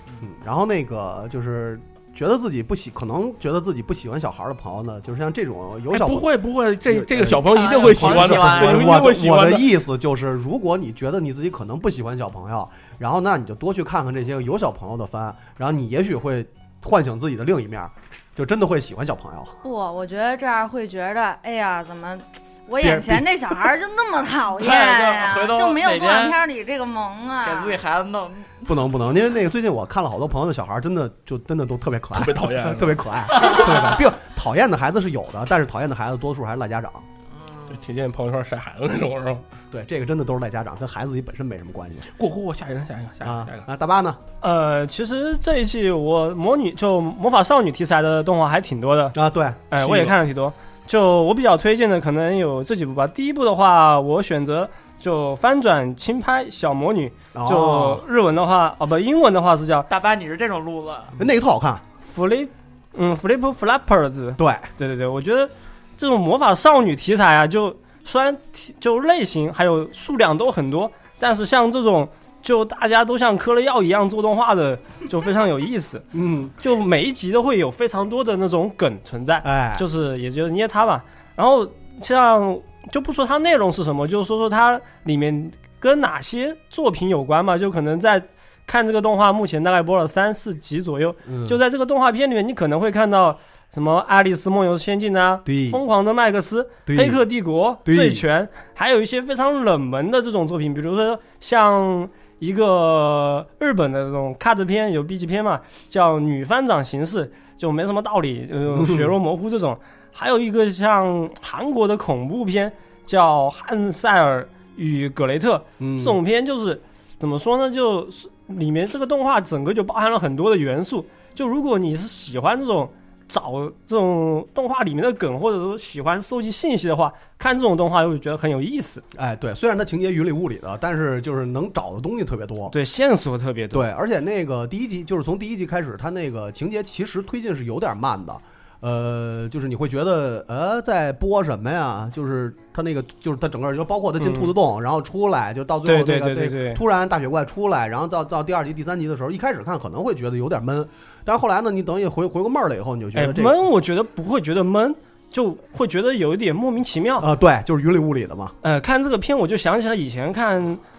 嗯，然后那个就是觉得自己不喜，可能觉得自己不喜欢小孩的朋友呢，就是像这种有哎小、不会啊不会，这有这个小朋友一定会喜欢的，我一定会喜我我欢的 意思就是，如果你觉得你自己可能不喜欢小朋友，然后那你就多去看看这些有小朋友的番，然后你也许会唤醒自己的另一面，就真的会喜欢小 朋友。不，我觉得这样会觉得，哎呀，怎么我别眼前这小孩儿就那么讨厌呀、对就回头就没有哪动画天片儿里这个萌啊，给自己孩子弄不能不能，因为那个最近我看了好多朋友的小孩，真的就真的都特别 可爱，特别讨厌特别可爱，特别可爱。并讨厌的孩子是有的，但是讨厌的孩子多数还是赖家长。就嗯天天嗯朋友圈晒孩子那种是吧？对，这个真的都是赖家长，跟孩子自己本身没什么关系。过过过，下一个人，下一个，下一个，啊下一个。啊，大巴呢？呃，其实这一季我魔女就魔法少女题材的动画还挺多的啊，对，哎、是我也有看了挺多。就我比较推荐的可能有这几部吧。第一部的话，我选择就翻转轻拍小魔女，哦就日文的话，哦不，英文的话是叫大巴，你是这种路子，那个特好看，flip，嗯，flip flappers。对，对对对，我觉得这种魔法少女题材啊，就虽然题就类型还有数量都很多，但是像这种就大家都像嗑了药一样做动画的，就非常有意思。嗯，就每一集都会有非常多的那种梗存在，哎就是也就是捏它吧。然后像就不说它内容是什么，就说说它里面跟哪些作品有关吧。就可能在看这个动画，目前大概播了三四集左右。嗯就在这个动画片里面，你可能会看到什么《爱丽丝梦游仙境》啊，对疯狂的麦克斯》对黑客帝国》对醉拳，还有一些非常冷门的这种作品，比如说像一个日本的这种 cut 片，有 B 级片嘛，叫《女番长形式》，就没什么道理，呃，嗯血肉模糊这种。还有一个像韩国的恐怖片叫《汉塞尔与格雷特》，嗯这种片就是怎么说呢？就是里面这个动画整个就包含了很多的元素。就如果你是喜欢这种找这种动画里面的梗，或者说喜欢收集信息的话，看这种动画又觉得很有意思。哎，对，虽然它情节云里雾里的，但是就是能找的东西特别多。对，线索特别多。对，而且那个第一集就是从第一集开始，它那个情节其实推进是有点慢的。呃，就是你会觉得，呃，在播什么呀？就是它那个，就是它整个就包括它进兔子洞，然后出来，就到最后嗯那对个对对那个对对突然大雪怪出来，然后到到第二集、第三集的时候，一开始看可能会觉得有点闷，但是后来呢，你等也回回过味儿了以后，你就觉哎，得这个闷，我觉得不会觉得闷，就会觉得有一点莫名其妙。啊、对，就是云里雾里的嘛。呃，看这个片我就想起来以前看。